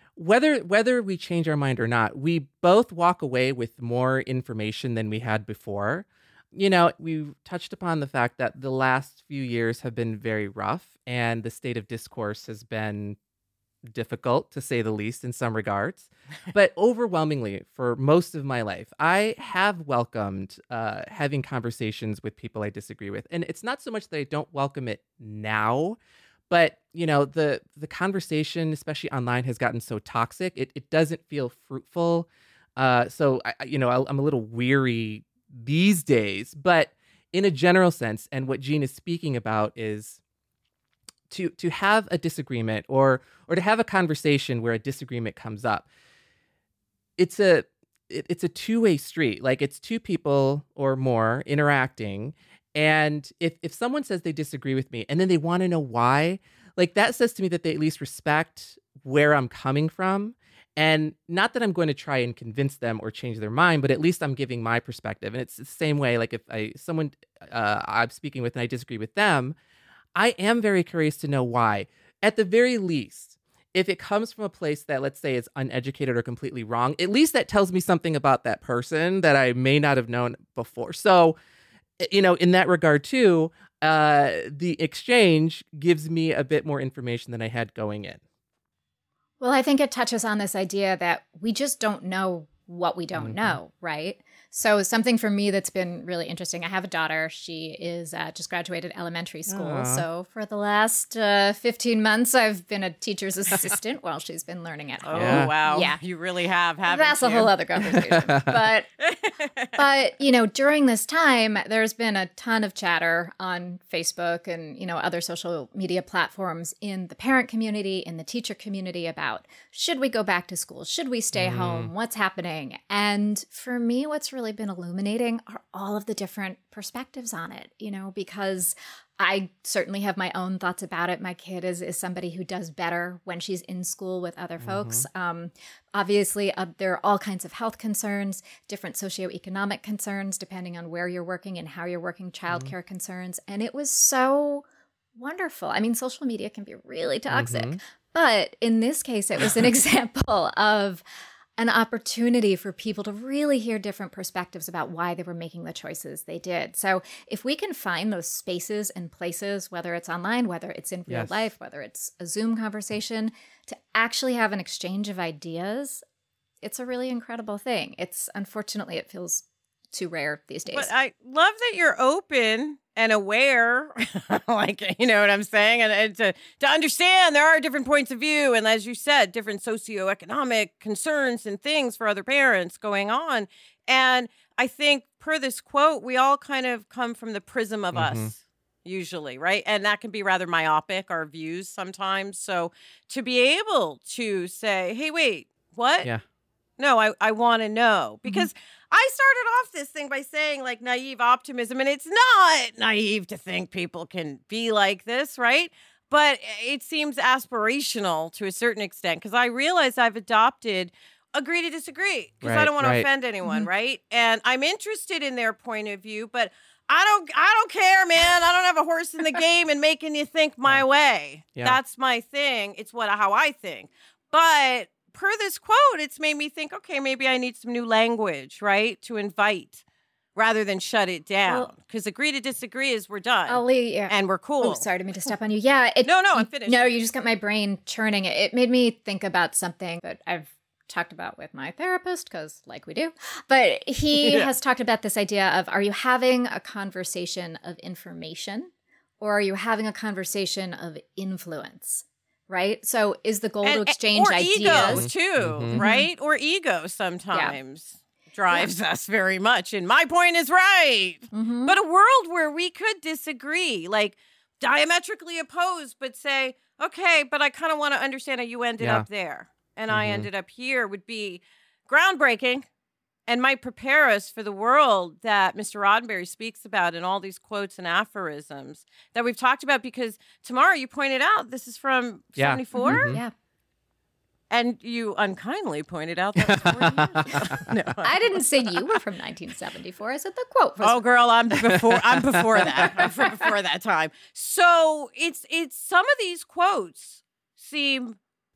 whether whether we change our mind or not, we both walk away with more information than we had before you know, we touched upon the fact that the last few years have been very rough and the state of discourse has been difficult to say the least in some regards. but overwhelmingly, for most of my life, I have welcomed uh, having conversations with people I disagree with. And it's not so much that I don't welcome it now. But you know the the conversation, especially online, has gotten so toxic. It it doesn't feel fruitful. Uh, so I, you know, I, I'm a little weary these days. But in a general sense, and what Gene is speaking about is to to have a disagreement or or to have a conversation where a disagreement comes up. It's a it, it's a two-way street. Like it's two people or more interacting. And if if someone says they disagree with me and then they want to know why, like that says to me that they at least respect where I'm coming from and not that I'm going to try and convince them or change their mind, but at least I'm giving my perspective. And it's the same way, like if I someone uh, I'm speaking with and I disagree with them, I am very curious to know why. At the very least, if it comes from a place that let's say is uneducated or completely wrong, at least that tells me something about that person that I may not have known before. So, you know, in that regard too, uh, the exchange gives me a bit more information than I had going in. Well, I think it touches on this idea that we just don't know what we don't mm-hmm. know, right? So, something for me that's been really interesting I have a daughter. She is uh, just graduated elementary school. Aww. So, for the last uh, 15 months, I've been a teacher's assistant while she's been learning at home. Oh, yeah. wow. Yeah. You really have, haven't That's you? a whole other conversation. but, but, you know, during this time, there's been a ton of chatter on Facebook and, you know, other social media platforms in the parent community, in the teacher community about should we go back to school? Should we stay mm. home? What's happening? And for me, what's really been illuminating are all of the different perspectives on it, you know, because I certainly have my own thoughts about it. My kid is is somebody who does better when she's in school with other folks. Mm-hmm. Um, obviously, uh, there are all kinds of health concerns, different socioeconomic concerns, depending on where you're working and how you're working, childcare mm-hmm. concerns. And it was so wonderful. I mean, social media can be really toxic, mm-hmm. but in this case, it was an example of an opportunity for people to really hear different perspectives about why they were making the choices they did. So, if we can find those spaces and places, whether it's online, whether it's in real yes. life, whether it's a Zoom conversation, to actually have an exchange of ideas, it's a really incredible thing. It's unfortunately, it feels too rare these days. But I love that you're open and aware, like you know what I'm saying, and, and, to to understand there are different points of view, and as you said, different socioeconomic concerns and things for other parents going on. And I think per this quote, we all kind of come from the prism of mm-hmm. us usually, right? And that can be rather myopic, our views sometimes. So to be able to say, hey, wait, what? Yeah. No, I, I want to know mm-hmm. because mm-hmm. I started off this thing by saying like naive optimism, and it's not naive to think people can be like this, right? But it seems aspirational to a certain extent because I realize I've adopted agree to disagree because right, I don't want right. to offend anyone, mm-hmm. right? And I'm interested in their point of view, but I don't I don't care, man. I don't have a horse in the game and making you think my way. Yeah. That's my thing. It's what how I think. But per this quote, it's made me think, okay, maybe I need some new language, right? To invite rather than shut it down. Well- Because agree to disagree is we're done. Ali, yeah. and we're oh, cool. Oh, sorry, didn't mean to step on you. Yeah. It, No, no, I'm finished. No, you just got my brain churning. It, it made me think about something that I've talked about with my therapist, because like we do. But he Yeah. has talked about this idea of are you having a conversation of information or are you having a conversation of influence? Right? So is the goal to exchange or ideas? ego too, Mhm. right? Or ego sometimes drives us very much. And my point is right. Mhm. But a world where we could disagree, like diametrically opposed, but say, okay, but I kind of want to understand how you ended Yeah. up there and I Mhm. ended up here would be groundbreaking and might prepare us for the world that Mr. Roddenberry speaks about in all these quotes and aphorisms that we've talked about. Because Tamara you pointed out this is from Yeah. 74. Mhm. yeah. And you unkindly pointed out that was 40 years. No, I didn't say you were from 1974. I said the quote was Oh, girl, I'm before. I'm before that. I'm before that time. So it's it's some of these quotes seem